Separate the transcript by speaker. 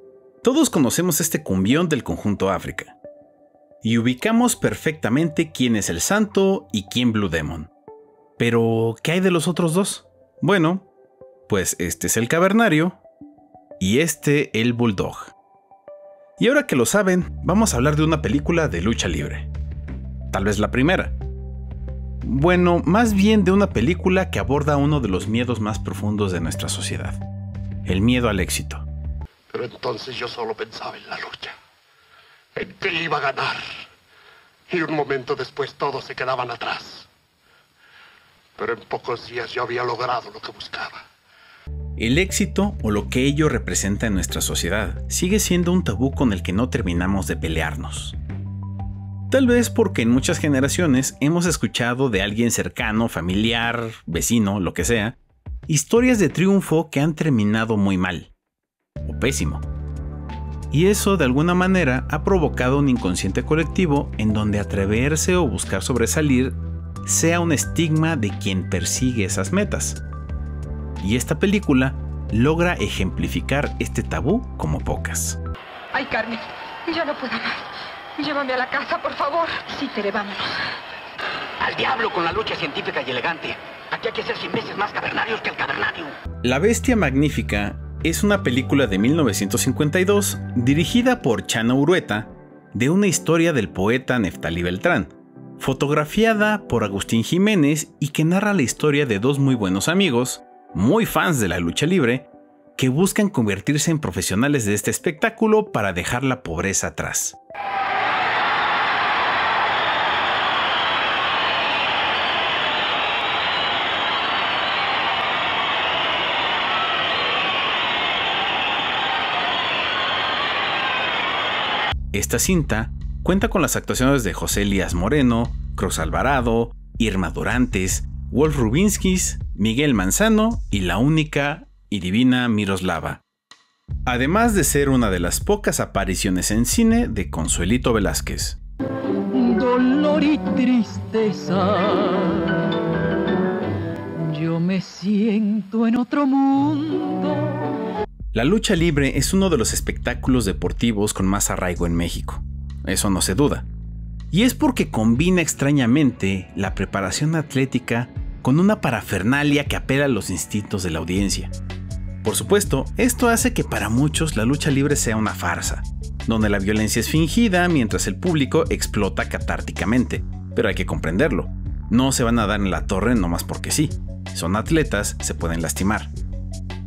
Speaker 1: Todos conocemos este cumbión del conjunto África. Y ubicamos perfectamente quién es el santo y quién Blue Demon. Pero, ¿qué hay de los otros dos? Bueno, pues este es el cavernario y este el bulldog. Y ahora que lo saben, vamos a hablar de una película de lucha libre. Tal vez la primera. Bueno, más bien de una película que aborda uno de los miedos más profundos de nuestra sociedad. El miedo al éxito.
Speaker 2: Pero entonces yo solo pensaba en la lucha. En que iba a ganar. Y un momento después todos se quedaban atrás. Pero en pocos días yo había logrado lo que buscaba.
Speaker 1: El éxito o lo que ello representa en nuestra sociedad sigue siendo un tabú con el que no terminamos de pelearnos. Tal vez porque en muchas generaciones hemos escuchado de alguien cercano, familiar, vecino, lo que sea, historias de triunfo que han terminado muy mal o pésimo. Y eso de alguna manera ha provocado un inconsciente colectivo en donde atreverse o buscar sobresalir sea un estigma de quien persigue esas metas. Y esta película logra ejemplificar este tabú como pocas.
Speaker 3: Ay, Carmen, ya no puedo más. Llévame a la casa, por favor. Sí, Tere, vámonos.
Speaker 4: Al diablo con la lucha científica y elegante. Aquí hay que ser cien veces más cavernarios que el cavernario.
Speaker 1: La Bestia Magnífica es una película de 1952 dirigida por Chano Urueta de una historia del poeta Neftalí Beltrán, fotografiada por Agustín Jiménez y que narra la historia de dos muy buenos amigos, muy fans de la lucha libre, que buscan convertirse en profesionales de este espectáculo para dejar la pobreza atrás. Esta cinta cuenta con las actuaciones de José Elías Moreno, Cruz Alvarado, Irma Dorantes, Wolf Rubinskis, Miguel Manzano y la única y divina Miroslava. Además de ser una de las pocas apariciones en cine de Consuelito Velázquez.
Speaker 5: Dolor y tristeza. Yo me siento en otro mundo
Speaker 1: la lucha libre es uno de los espectáculos deportivos con más arraigo en México, eso no se duda. Y es porque combina extrañamente la preparación atlética con una parafernalia que apela a los instintos de la audiencia. Por supuesto, esto hace que para muchos la lucha libre sea una farsa, donde la violencia es fingida mientras el público explota catárticamente. Pero hay que comprenderlo, no se van a dar en la torre nomás porque sí. Son atletas, se pueden lastimar.